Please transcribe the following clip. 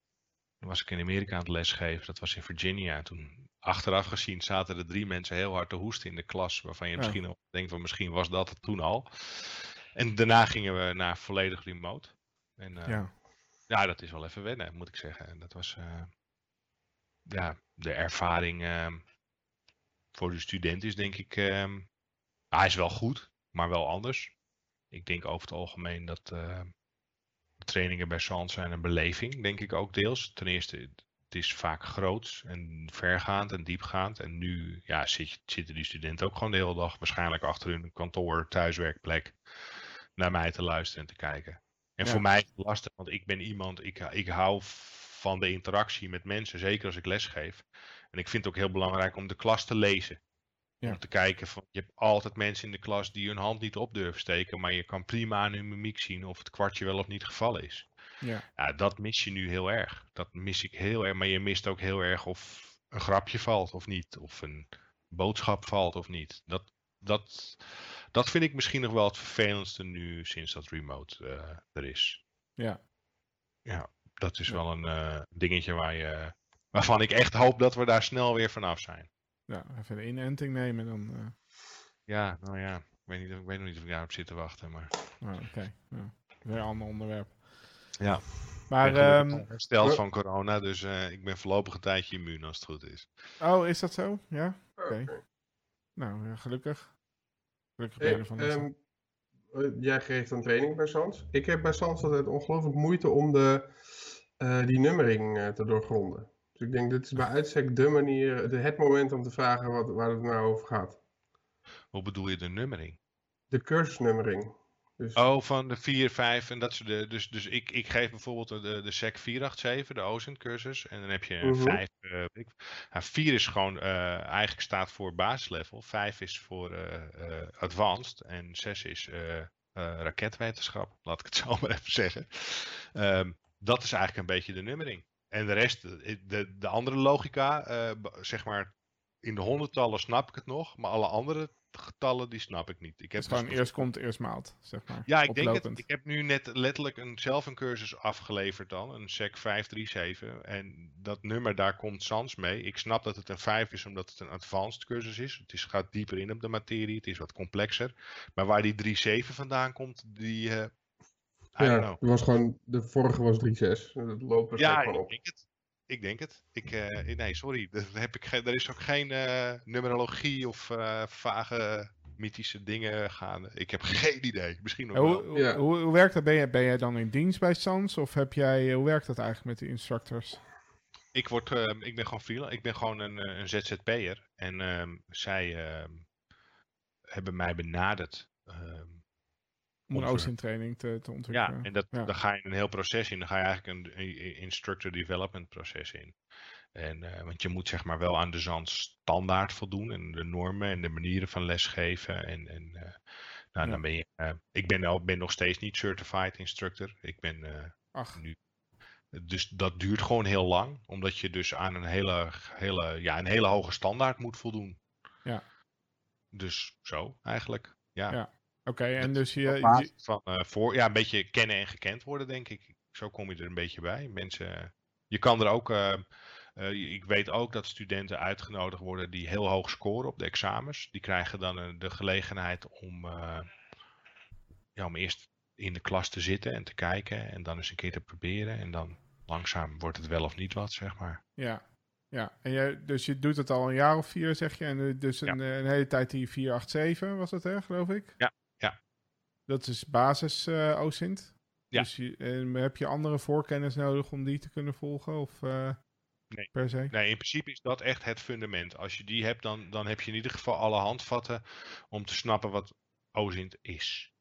toen was ik in Amerika aan het lesgeven. Dat was in Virginia. Toen achteraf gezien zaten er drie mensen heel hard te hoesten in de klas. Waarvan je Ja. misschien denkt van misschien was dat het toen al. En daarna gingen we naar volledig remote. En, eh, ja. ja, dat is wel even wennen, moet ik zeggen. En dat was eh, ja, de ervaring ehm, voor de student is denk ik. ehm, hij is wel goed, maar wel anders. Ik denk over het algemeen dat eh, trainingen bij Sans zijn een beleving, denk ik ook deels. Ten eerste, het is vaak groots en vergaand en diepgaand. En nu ja, zit, zitten die studenten ook gewoon de hele dag waarschijnlijk achter hun kantoor, thuiswerkplek naar mij te luisteren en te kijken. En Ja. voor mij is het lastig, want ik ben iemand, ik, ik hou van de interactie met mensen, zeker als ik lesgeef. En ik vind het ook heel belangrijk om de klas te lezen. Ja. Om te kijken, van, je hebt altijd mensen in de klas die hun hand niet op durven steken, maar je kan prima aan hun mimiek zien of het kwartje wel of niet gevallen is. Ja. Ja, dat mis je nu heel erg. Dat mis ik heel erg, maar je mist ook heel erg of een grapje valt of niet, of een boodschap valt of niet. Dat, dat, dat vind ik misschien nog wel het vervelendste nu sinds dat remote eh, er is. Ja. Ja, dat is Ja. wel een eh, dingetje waar je, waarvan ik echt hoop dat we daar snel weer vanaf zijn. Ja, even de inenting nemen dan. eh, Ja, nou ja, ik weet, niet, ik weet nog niet of ik daarop zit te wachten, maar... nou, Oké. Ja. Weer een ander onderwerp. Ja. Maar, ik ben gelukkig ehm, al hersteld van corona, dus eh, ik ben voorlopig een tijdje immuun als het goed is. oh, is dat zo? Ja? Oké. Nou, ja, gelukkig. Gelukkig ben je Hey, ervan. dus- ehm, eh, jij geeft een training bij Sans. Ik heb bij Sans altijd ongelooflijk moeite om de, eh, die nummering eh, te doorgronden. Dus ik denk, dit is bij uitstek de manier, de, het moment om te vragen wat, waar het nou over gaat. Hoe bedoel je de nummering? De cursusnummering. Dus, Oh, van de 4, 5 en dat soort dus, dus ik, ik geef bijvoorbeeld de, de SEC 487, de OSINT cursus. En dan heb je een Mhm. 5. eh, ik, ja, 4 is gewoon eh, eigenlijk staat voor basislevel. 5 is voor eh, advanced. En 6 is raketwetenschap, laat ik het zo maar even zeggen. Ehm, dat is eigenlijk een beetje de nummering. En de rest, de, de andere logica, zeg maar in de honderdtallen snap ik het nog, maar alle andere getallen die snap ik niet. Ik heb dus gewoon eerst komt, eerst maalt, zeg maar. Ja, ik denk het. Ik heb nu net letterlijk een, zelf een cursus afgeleverd dan, een SEC 537. En dat nummer, daar komt Sans mee. Ik snap dat het een 5 is, omdat het een advanced cursus is. Het is, gaat dieper in op de materie, het is wat complexer. Maar waar die 37 vandaan komt, die... Uh, ja, was gewoon, de vorige was 3.6. Dat loopt ja, ik denk het. Ik denk het. Ik, uh, nee, sorry. Daar heb ik er is ook geen uh, numerologie of uh, vage mythische dingen gaande. Ik heb geen idee. Misschien nog hoe, wel. Ja. Hoe, hoe, werkt dat? Ben jij, ben jij dan in dienst bij Sans? Of heb jij, hoe werkt dat eigenlijk met de instructors? Ik, word, ehm, ik ben gewoon freelance. Ik ben gewoon een, een ZZP'er. En um, zij uh, hebben mij benaderd. Om een OSINT-training te, te, ontwikkelen. Ja, en dat, dan ga je een heel proces in. Dan ga je eigenlijk een, een instructor development proces in. En, uh, want je moet zeg maar wel aan de ZAN standaard voldoen. En de normen en de manieren van lesgeven. En, en uh, nou, ja. dan ben je... Uh, ik ben, al, ben nog steeds niet certified instructor. Ik ben Ach. nu... Dus dat duurt gewoon heel lang. Omdat je dus aan een hele, hele, ja, een hele hoge standaard moet voldoen. Ja. Dus zo eigenlijk. Ja. ja. Oké, en dus je... Van, uh, voor, ja, een beetje kennen en gekend worden, denk ik. Zo kom je er een beetje bij. Mensen, je kan er ook... Uh, uh, ik weet ook dat studenten uitgenodigd worden die heel hoog scoren op de examens. Die krijgen dan de gelegenheid om, ja, om eerst in de klas te zitten en te kijken. En dan eens een keer te proberen. En dan langzaam wordt het wel of niet wat, zeg maar. Ja, ja, en jij, dus je doet het al een jaar of vier, zeg je. En dus een, een hele tijd die 487 was dat, hè, geloof ik? Ja, dat is basis uh, OSINT. Ja. Dus je, en heb je andere voorkennis nodig om die te kunnen volgen? Of, uh, nee. Per se? Nee, in principe is dat echt het fundament. Als je die hebt, dan, dan heb je in ieder geval alle handvatten om te snappen wat OSINT is.